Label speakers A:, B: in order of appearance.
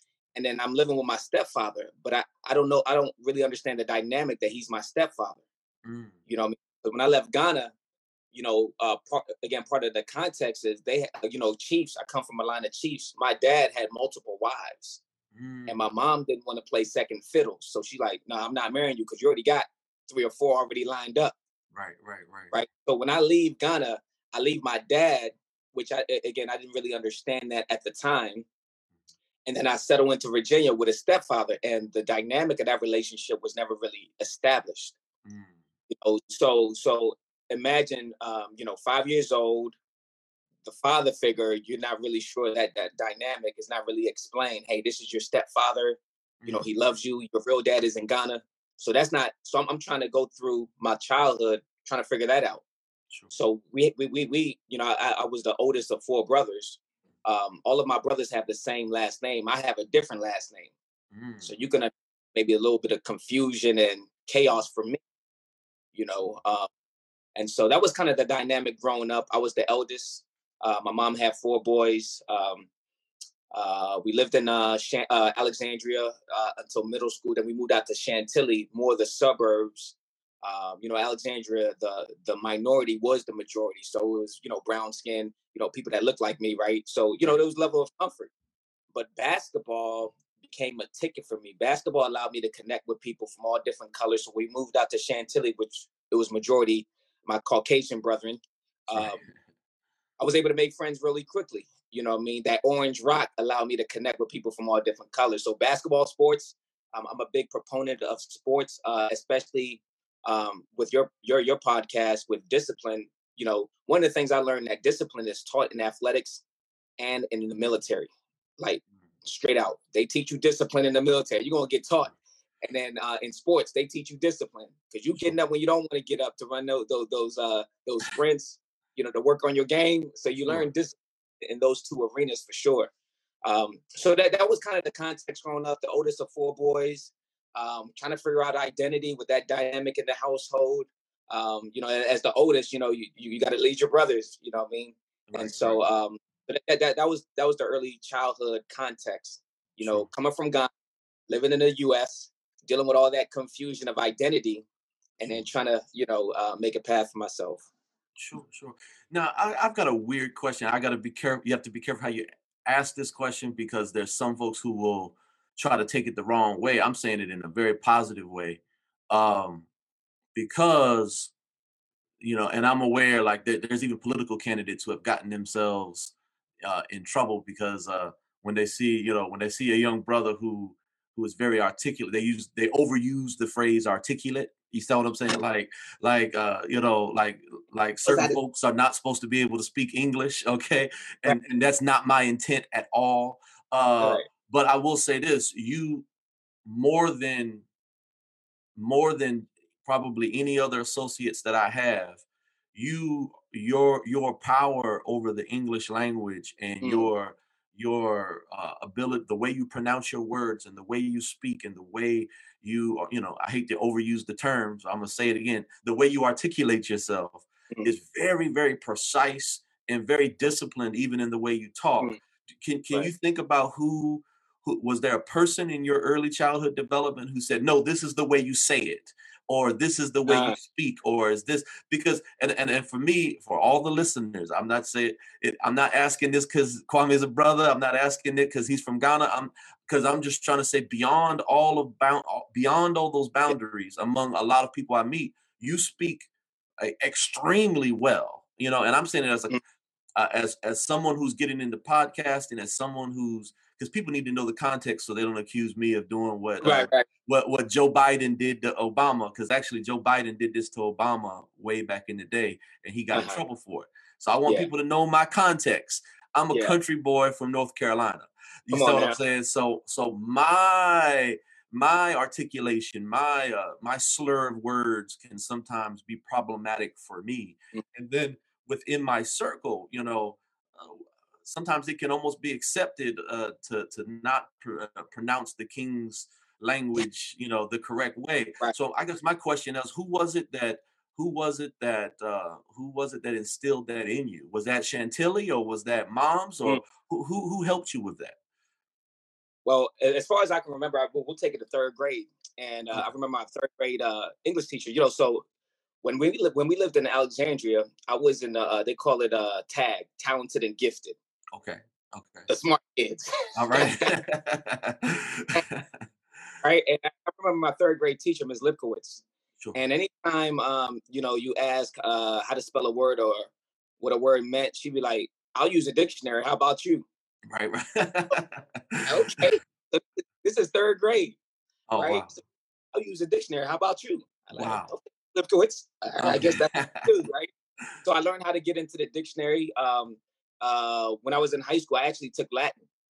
A: and then I'm living with my stepfather. But I I don't know I don't really understand the dynamic that he's my stepfather. Mm. You know, when I left Ghana, you know, uh, part, again, part of the context is they, you know, Chiefs. I come from a line of Chiefs. My dad had multiple wives, mm. and my mom didn't want to play second fiddle, so she like, no, I'm not marrying you because you already got three or four already lined up.
B: Right, right, right.
A: Right. So when I leave Ghana, I leave my dad, which I again I didn't really understand that at the time. And then I settle into Virginia with a stepfather, and the dynamic of that relationship was never really established. Mm. You know, so so imagine um, you know, five years old, the father figure, you're not really sure that that dynamic is not really explained. Hey, this is your stepfather. You know, mm-hmm. he loves you. Your real dad is in Ghana. So that's not. So I'm, I'm trying to go through my childhood trying to figure that out. Sure. So we, we we we you know I, I was the oldest of four brothers. Um, all of my brothers have the same last name. I have a different last name. Mm. So you're gonna maybe a little bit of confusion and chaos for me you know. Uh, and so that was kind of the dynamic growing up. I was the eldest. Uh, my mom had four boys. Um, uh, we lived in uh, uh Alexandria uh, until middle school. Then we moved out to Chantilly, more the suburbs. Um, you know, Alexandria, the the minority was the majority. So it was, you know, brown skin, you know, people that looked like me, right? So, you know, there was level of comfort. But basketball became a ticket for me. Basketball allowed me to connect with people from all different colors. So we moved out to Chantilly, which it was majority my Caucasian brethren. Um, I was able to make friends really quickly. You know I mean? That orange rock allowed me to connect with people from all different colors. So basketball sports, I'm, I'm a big proponent of sports, uh, especially um, with your your your podcast with discipline. You know, one of the things I learned that discipline is taught in athletics and in the military, like. Straight out. They teach you discipline in the military. You're gonna get taught. And then uh, in sports, they teach you discipline because you getting up when you don't want to get up to run those those those, uh, those sprints. You know, to work on your game. So you learn discipline in those two arenas for sure. Um, so that that was kind of the context growing up. The oldest of four boys, um, trying to figure out identity with that dynamic in the household. Um, you know, as the oldest, you know, you you, you got to lead your brothers. You know what I mean? Right, and so um, that, that that was that was the early childhood context. You know, coming from Ghana, living in the U.S., dealing with all that confusion of identity, and then trying to you know uh, make a path for myself.
B: Sure, sure. Now I, have got a weird question. I got to be careful. You have to be careful how you ask this question because there's some folks who will try to take it the wrong way. I'm saying it in a very positive way, um, because you know, and I'm aware like there, there's even political candidates who have gotten themselves uh, in trouble because uh, when they see you know when they see a young brother who who is very articulate, they use they overuse the phrase articulate you see what I'm saying? Like, like uh, you know, like like certain folks are not supposed to be able to speak English, okay? And right. and that's not my intent at all. Uh right. but I will say this, you more than more than probably any other associates that I have, you your your power over the English language and mm. your your uh, ability, the way you pronounce your words and the way you speak and the way you, you know, I hate to overuse the terms. I'm gonna say it again. The way you articulate yourself mm-hmm. is very, very precise and very disciplined, even in the way you talk. Mm-hmm. Can Can right. you think about who? Who, was there a person in your early childhood development who said, "No, this is the way you say it," or this is the way uh, you speak or is this because and, and and for me for all the listeners i'm not saying it i'm not asking this because kwame is a brother i'm not asking it because he's from ghana i'm because i'm just trying to say beyond all of bound beyond all those boundaries among a lot of people i meet you speak uh, extremely well you know and i'm saying it as a mm. uh, as as someone who's getting into podcasting as someone who's because people need to know the context so they don't accuse me of doing what right, uh, right. what what Joe Biden did to Obama because actually Joe Biden did this to Obama way back in the day and he got uh-huh. in trouble for it. So I want yeah. people to know my context. I'm a yeah. country boy from North Carolina. You know what now. I'm saying? So so my my articulation, my uh, my slur of words can sometimes be problematic for me. Mm-hmm. And then within my circle, you know, uh, sometimes it can almost be accepted uh, to to not pr- uh, pronounce the king's language, you know, the correct way. Right. So I guess my question is, who was it that who was it that uh, who was it that instilled that in you? Was that Chantilly or was that moms or mm. who, who who helped you with that?
A: Well, as far as I can remember, I, we'll, take it to third grade, and uh, I remember my third grade uh, English teacher. You know, so when we when we lived in Alexandria, I was in uh, they call it uh, tag, talented and gifted.
B: Okay. Okay.
A: The smart kids.
B: All right.
A: right. And I remember my third grade teacher, Ms. Lipkowitz. Sure. And anytime um, you know, you ask uh how to spell a word or what a word meant, she'd be like, I'll use a dictionary. How about you?
B: Right, right.
A: okay. this is third grade.
B: Oh, right. Wow.
A: So I'll use a dictionary. How about you? I'm wow. Like, okay, Lipkowitz. I, I guess that's right? So I learned how to get into the dictionary. Um, uh, when I was in high school, I actually took Latin.